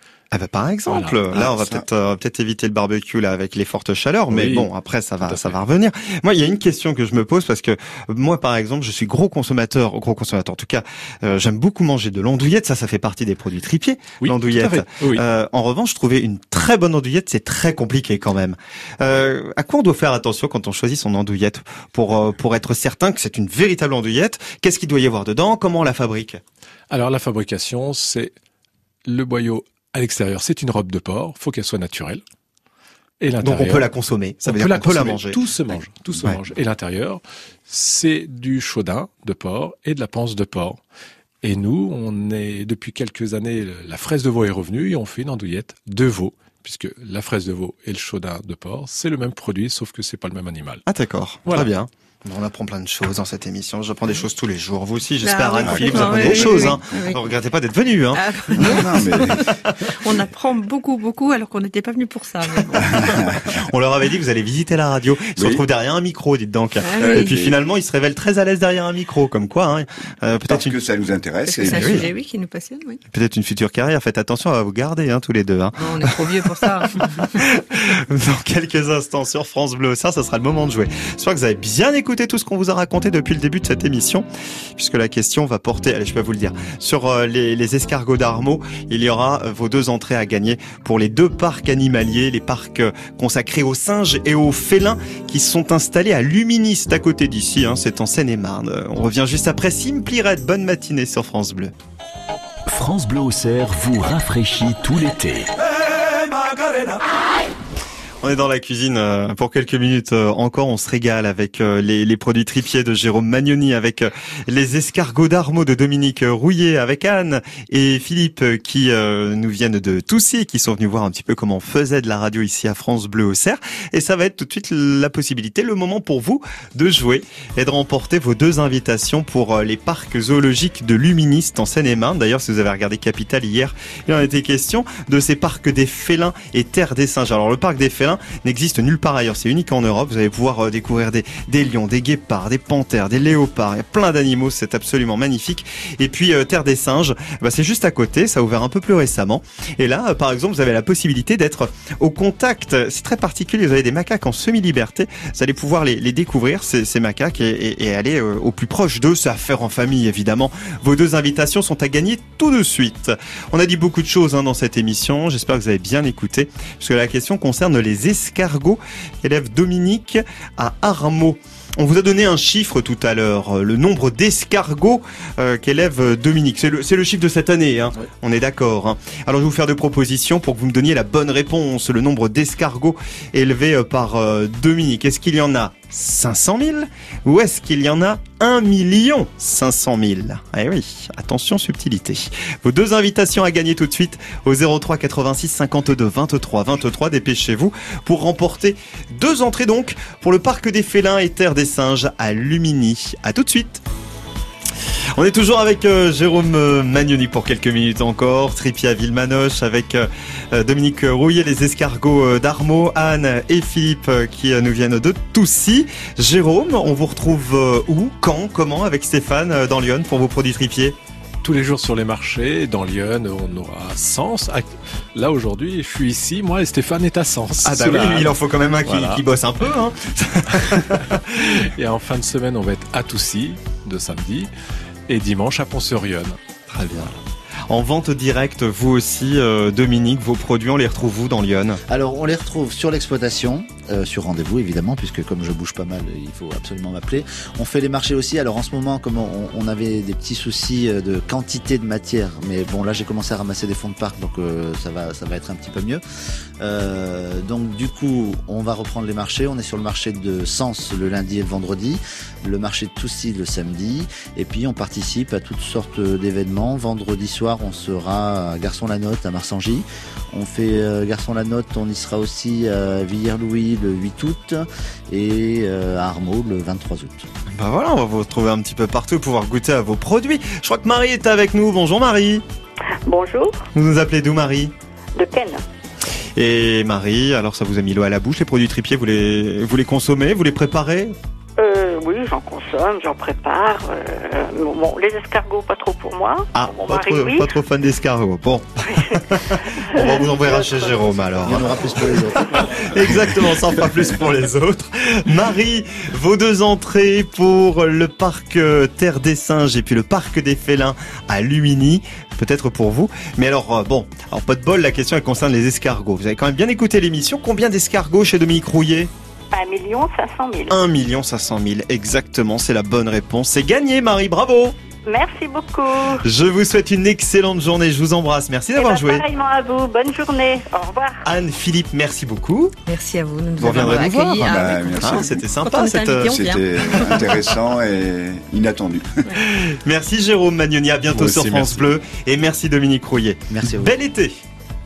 Ah bah par exemple, là on va peut-être euh, peut-être éviter le barbecue là avec les fortes chaleurs, mais bon après ça va ça va revenir. Moi il y a une question que je me pose parce que moi par exemple je suis gros consommateur, gros consommateur. En tout cas euh, j'aime beaucoup manger de l'andouillette, ça ça fait partie des produits tripiers. Oui, l'andouillette. Euh, en revanche, trouver une très bonne andouillette c'est très compliqué quand même. Euh, à quoi on doit faire attention quand on choisit son andouillette pour euh, pour être certain que c'est une véritable andouillette? Qu'est-ce qu'il doit y avoir dedans? Comment on la fabrique? Alors la fabrication c'est le boyau à l'extérieur, c'est une robe de porc, faut qu'elle soit naturelle. Et Donc on peut la consommer, ça veut dire qu'on peut la manger. Tout se mange, tout se mange. Et l'intérieur, c'est du chaudin de porc et de la panse de porc. Et nous, on est depuis quelques années, la fraise de veau est revenue et on fait une andouillette de veau, puisque la fraise de veau et le chaudin de porc, c'est le même produit, sauf que c'est pas le même animal. Ah d'accord, très bien. On apprend plein de choses dans cette émission. J'apprends des choses tous les jours. Vous aussi, j'espère, bah, Anne-Philippe, vous apprenez des choses. Hein. Ne regrettez pas d'être venu. Hein. Ah, on apprend beaucoup, beaucoup, alors qu'on n'était pas venu pour ça. on leur avait dit que vous allez visiter la radio. Ils se retrouvent derrière un micro, dites donc. Ah et puis finalement, ils se révèlent très à l'aise derrière un micro, comme quoi. Hein. Euh, peut-être une... que ça nous intéresse. C'est un sujet, oui, qui nous passionne. Oui. Peut-être une future carrière. Faites attention à vous garder, hein, tous les deux. Hein. on est trop vieux pour ça. dans quelques instants sur France Bleu, ça, ça sera le moment de jouer. J'espère que vous avez bien écouté tout ce qu'on vous a raconté depuis le début de cette émission, puisque la question va porter, allez, je vais vous le dire, sur euh, les, escargots d'Armaux. Il y aura euh, vos deux entrées à gagner pour les deux parcs animaliers, les parcs euh, consacrés aux singes et aux félins qui sont installés à Luministe à côté d'ici. Hein, c'est en Seine-et-Marne. On revient juste après Simply Red. Bonne matinée sur France Bleu. France Bleu au Cerf vous rafraîchit tout l'été. On est dans la cuisine euh, pour quelques minutes euh, encore. On se régale avec euh, les, produits tripiers de Jérôme Magnoni, avec les escargots d'Armaux de Dominique Rouillet, avec Anne et Philippe qui nous viennent de Toussy, qui sont venus voir un petit peu comment on faisait de la radio ici à France Bleu au Cerf. Et ça va être tout de suite la possibilité, le moment pour vous de jouer et de remporter vos deux invitations pour les parcs zoologiques de Luministe en Seine-et-Marne. D'ailleurs, si vous avez regardé Capital hier, il en était question de ces parcs des félins et terres des singes. Alors le parc des félins, n'existe nulle part ailleurs. C'est unique en Europe. Vous allez pouvoir euh, découvrir des, lions, des guépards, des panthères, des léopards. Il y a plein d'animaux. C'est absolument magnifique. Et puis euh, Terre des singes, bah, c'est juste à côté. Ça a ouvert un peu plus récemment. Et là, euh, par exemple, vous avez la possibilité d'être au contact. C'est très particulier. Vous avez des macaques en semi-liberté. Vous allez pouvoir les, découvrir ces, ces macaques et, aller au plus proche d'eux. C'est à faire en famille évidemment. Vos deux invitations sont à gagner tout de suite. On a dit beaucoup de choses hein, dans cette émission. J'espère que vous avez bien écouté, parce que la question concerne les escargots qu'élève Dominique à Armaux. On vous a donné un chiffre tout à l'heure, euh, le nombre d'escargots euh, qu'élève euh, Dominique. C'est le, le, chiffre de cette année, hein. on est d'accord. Hein. Alors je vais vous faire des propositions pour que vous me donniez la bonne réponse. Le nombre d'escargots élevés par Dominique. Est-ce qu'il y en a? 500 000 Ou est-ce qu'il y en a 1 million 500 000 Eh oui, attention subtilité. Vos deux invitations à gagner tout de suite au 03 86 52 23 23. Dépêchez-vous pour remporter deux entrées donc pour le Parc des Félins et Terre des Singes à Lumini. À tout de suite on est toujours avec euh, Jérôme euh, Magnoni pour quelques minutes encore, Tripia Villemanoche avec euh, Dominique Rouillet, les escargots d'Armo, Anne et Philippe qui nous viennent de Toussy. Jérôme, on vous retrouve où, quand, comment avec Stéphane dans Lyon pour vos produits tripiers tous les jours sur les marchés. Dans Lyon, on aura Sens. Là, aujourd'hui, je suis ici. Moi et Stéphane est à Sens. Ah bah oui, il en faut quand même un qui, bosse un peu. Hein. et en fin de semaine, on va être à Toussy, de samedi et dimanche à Pont-sur-Yonne. Très bien. En vente directe, vous aussi, euh, Dominique, vos produits, on les retrouve où dans Lyon? Alors, on les retrouve sur l'exploitation, euh, sur rendez-vous évidemment, puisque comme je bouge pas mal, il faut absolument m'appeler. On fait les marchés aussi. Alors en ce moment, comme on, avait des petits soucis euh, de quantité de matière, mais bon là j'ai commencé à ramasser des fonds de parc, donc ça va ça va être un petit peu mieux. donc du coup, on va reprendre les marchés. On est sur le marché de Sens le lundi et le vendredi, le marché de Toussy le samedi, et puis on participe à toutes sortes d'événements. Vendredi soir on sera à Garçon la Note à Marsangy. On fait euh, Garçon la Note, on y sera aussi à Villers-Louis le 8 août et euh, à le 23 août. Bah voilà, on va vous retrouver un petit peu partout, pouvoir goûter à vos produits. Je crois que Marie est avec nous. Bonjour Marie. Bonjour. Vous nous appelez d'où Marie? De Ken. Et Marie, alors ça vous a mis l'eau à la bouche, les produits tripiers, vous les, vous les consommez, vous les préparez? Euh, oui, j'en consomme, j'en prépare. Euh, bon, les escargots, pas trop pour moi. Ah, pas, trop, pas, trop, fan d'escargots. Bon. On va vous envoyer chez Jérôme alors. Il y en aura plus pour les autres. Exactement, ça en fera plus pour les autres. Marie, vos deux entrées pour le parc euh, Terre des Singes et puis le parc des Félins à Lumini peut-être pour vous. Mais alors, euh, bon, alors pas de bol, la question elle concerne les escargots. Vous avez quand même bien écouté l'émission. Combien d'escargots chez Dominique Rouillet? 1 million 500 000. 1 million 500 000, exactement, c'est la bonne réponse. C'est gagné, Marie, bravo Merci beaucoup. Je vous souhaite une excellente journée. Je vous embrasse. Merci d'avoir ben, joué. Pareillement à vous. Bonne journée. Au revoir. Anne, Philippe, merci beaucoup. Merci à vous. Nous vous reviendrez nous voir. Ah, bah, ah, C'était sympa. C'était intéressant et inattendu. merci Jérôme Magnoni. À bientôt sur France Bleu. Et merci Dominique Rouillet. Merci à vous. Bel été.